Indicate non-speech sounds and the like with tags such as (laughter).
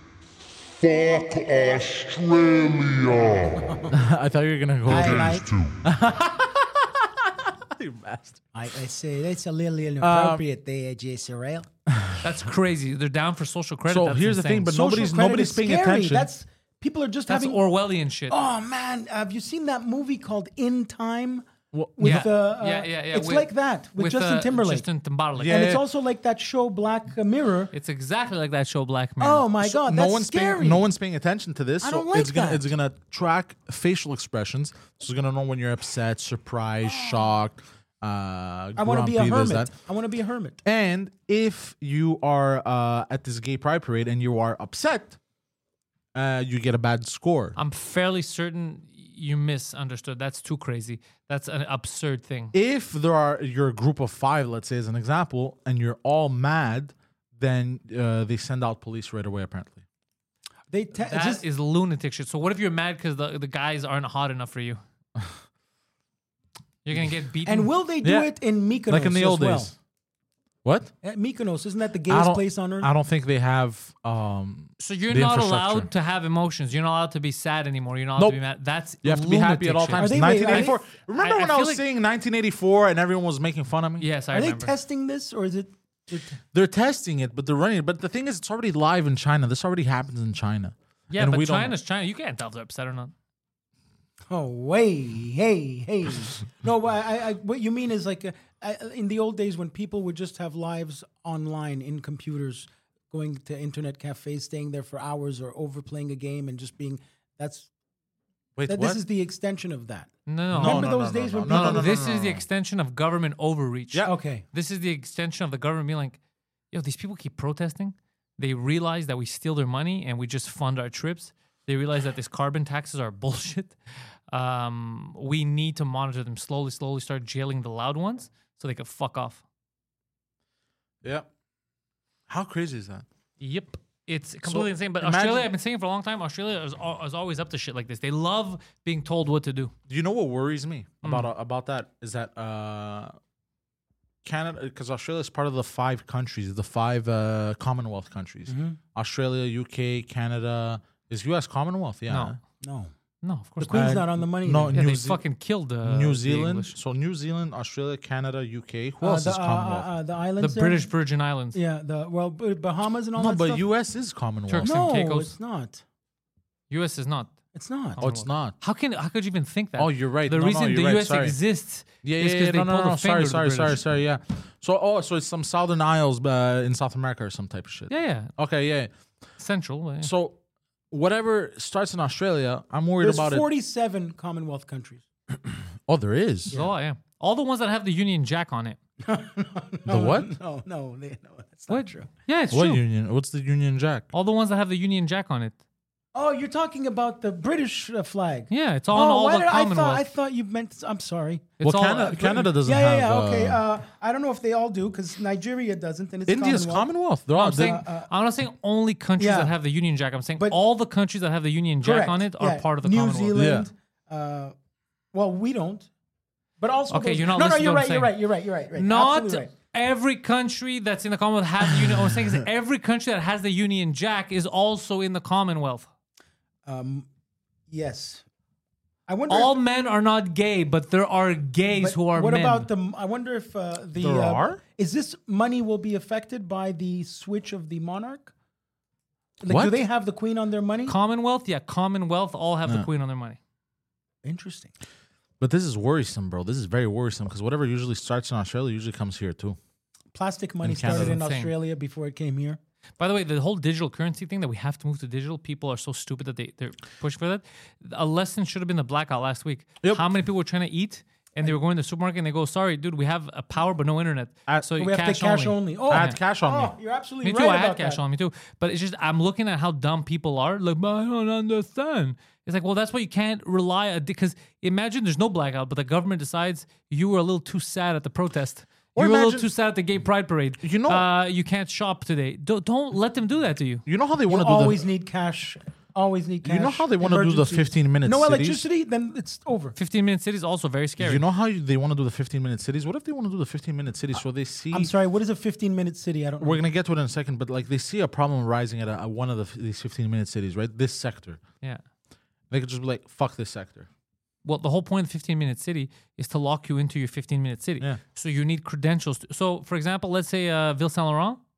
Fuck Australia. (laughs) I thought you were gonna go. I Gays like- too. you bastard. I, I say that's a Um, little inappropriate there, Jay Sorrell. That's crazy. They're down for social credit. So That's here's the insane. thing, but Social nobody's credit nobody's is paying scary. attention. That's people are just That's having. Orwellian shit. oh man, have you seen that movie called In Time? Well, with yeah. uh, uh, yeah, yeah, yeah. It's like that with, Justin uh, Timberlake. Justin Timberlake. Yeah. and it's also like that show Black Mirror. It's exactly like that show Black Mirror. Oh my god, no that's one's scary. paying no one's paying attention to this. I so don't like it's gonna that. it's gonna track facial expressions. So it's gonna know when you're upset, surprised, shocked, uh Oh. I want to be a hermit. I want to be a hermit. And if you are uh, at this gay pride parade and you are upset, uh, you get a bad score. I'm fairly certain you misunderstood. That's too crazy. That's an absurd thing. if there are you're a group of five, let's say as an example, and you're all mad, then uh, they send out police right away. Apparently, They te- That is just lunatic shit. So what if you're mad because the, the guys aren't hot enough for you? You're gonna get beaten. and will they do Yeah. it in Mykonos like in the as old well? days. What? At Mykonos, isn't that the I gayest don't- place on earth? I don't think they have. Um, so you're the not infrastructure. allowed to have emotions. You're not allowed to be sad anymore. You're not allowed to be Nope. mad. That's you have to be happy lunatic at all shit. times. they- wait, are they- 1984. Remember I- I when I, feel was like- saying 1984 and everyone was making fun of me? Yes, I Are they remember. testing this or is it? it They're testing it, but they're running it. But the thing is, it's already live in China. This already happens in China. yeah, And but we don't- China's China. You can't tell if they're upset or not. oh, way, hey, hey. no, wha- I, I, what you mean is like uh, I, in the old days when people would just have lives online in computers, going to internet cafes, staying there for hours, or overplaying a game and just being. That's Wait, that, what? this is the extension of that. No, No, no, Remember no, no, those no, days no, when no, people? no, no, this is no, the no. extension of government overreach. Yeah. Okay. This is the extension of the government being like, yo, these people keep protesting. They realize that we steal their money and we just fund our trips. They realize that these carbon taxes are (laughs) bullshit. Um, we need to monitor them slowly, slowly start jailing the loud ones so they could fuck off. Yeah. How crazy is that? Yep. It's completely insane. But imagine- Australia, I've been saying it for a long time, Australia is, al- is always up to shit like this. They love being told what to do. Do you know what worries me about about that is that uh, Canada because Australia is part of the five countries, the five uh, Commonwealth countries: Australia, UK, Canada. Is US Commonwealth? Yeah. No. No, No, of course the Queen's Uh, not on the money. no, either. Yeah, New they Ze- fucking killed uh, New the Zealand. English. So New Zealand, Australia, Canada, UK. Who Uh, else the, is uh, uh, Commonwealth? uh, the The islands. there? British Virgin Islands. Yeah, the well, B- Bahamas and all no, that but stuff. US is Commonwealth. Turks- no, and Caicos. it's not. U.S. is not. It's not. Oh, it's not. How can how could you even think that? Oh, you're right. The No, no, reason you're the right. U.S. Sorry. exists Yeah, is yeah, because yeah. they No, pulled no, the no. finger. Sorry, to sorry, the sorry, British. sorry. Yeah. So, oh, so it's some Southern Isles uh, in South America or some type of shit. Yeah, yeah. Okay, yeah. Central. yeah. So, whatever starts in Australia, I'm worried There's about it. 47 Commonwealth countries. Oh, there is. Oh, yeah. All the ones that have the Union Jack on it. The what? Uh, No, no, they, no, that's What? not true. Yeah, it's What true. union? What's the Union Jack? All the ones that have the Union Jack on it. Oh, you're talking about the British uh, flag. Yeah, it's Oh, on all why the did I, I Commonwealth. thought I thought you meant. I'm sorry. it's well, all, Canada, Canada doesn't uh, yeah, yeah, have. yeah. okay, uh, uh, I don't know if they all do because Nigeria doesn't, and it's India's Commonwealth. Commonwealth. uh, They're all. I'm saying they- I'm not saying only countries Yeah. that have the Union Jack. I'm saying But- all the countries that have the Union Jack Correct. on it are Yeah, part of the New Commonwealth. Zealand. Uh, well, we don't. But also, Okay, those- you're not No, no, listening to you're what right. You're I'm saying. right. You're right. You're right. right. Not Absolutely right. every country that's in the Commonwealth has the Union. What I'm saying is (laughs) every country that has the Union Jack is also in the Commonwealth. Um, yes. I wonder. All if- men are not gay, but there are gays But who are what men. about the? I wonder if uh, the There uh, are? Is this money will be affected by the switch of the monarch? Like, What? do they have the queen on their money? Commonwealth? Yeah, Commonwealth all have the queen on their money. Interesting. but this is worrisome, bro. This is very worrisome because whatever usually starts in Australia usually comes here too. Plastic money In Canada. started in Insane. Australia before it came here. By the way, the whole digital currency thing that we have to move to digital, people are so stupid that they, they're pushing for that. A lesson should have been the blackout last week. Yep. How many people were trying to eat and they were going to the supermarket and they go, sorry, dude, we have a power but no internet. Uh, so We have to cash only. Oh, I had cash on oh, me. you're absolutely Me too. right I about had cash that. on me too. But it's just I'm looking at how dumb people are. Like, "But I don't understand. It's like, well, that's why you can't rely on because imagine there's no blackout, but the government decides you were a little too sad at the protest. Or you were a little imagine- too sad at the gay pride parade. You know- uh, you can't shop today. Don't, don't let them do that to you. You know how they You want to do always the. need cash. Always need cash. You know how they wanna do the Emergencies. 15 minute No cities? electricity, then it's over. 15 minute city is also very scary. You know how you, they want to do the 15 minute cities? What if they want to do the 15 minute cities so they see. I'm sorry. What is a 15 minute city? I don't. We're know. gonna get to it in a second, but like they see a problem rising at, a, at one of the, f- these 15 minute cities, right? This sector, yeah. they could just be like, "Fuck this sector." well, the whole point of 15 minute city is to lock you into your 15 minute city. Yeah. So you need credentials. To, so, for example, let's say uh, Ville Saint Laurent,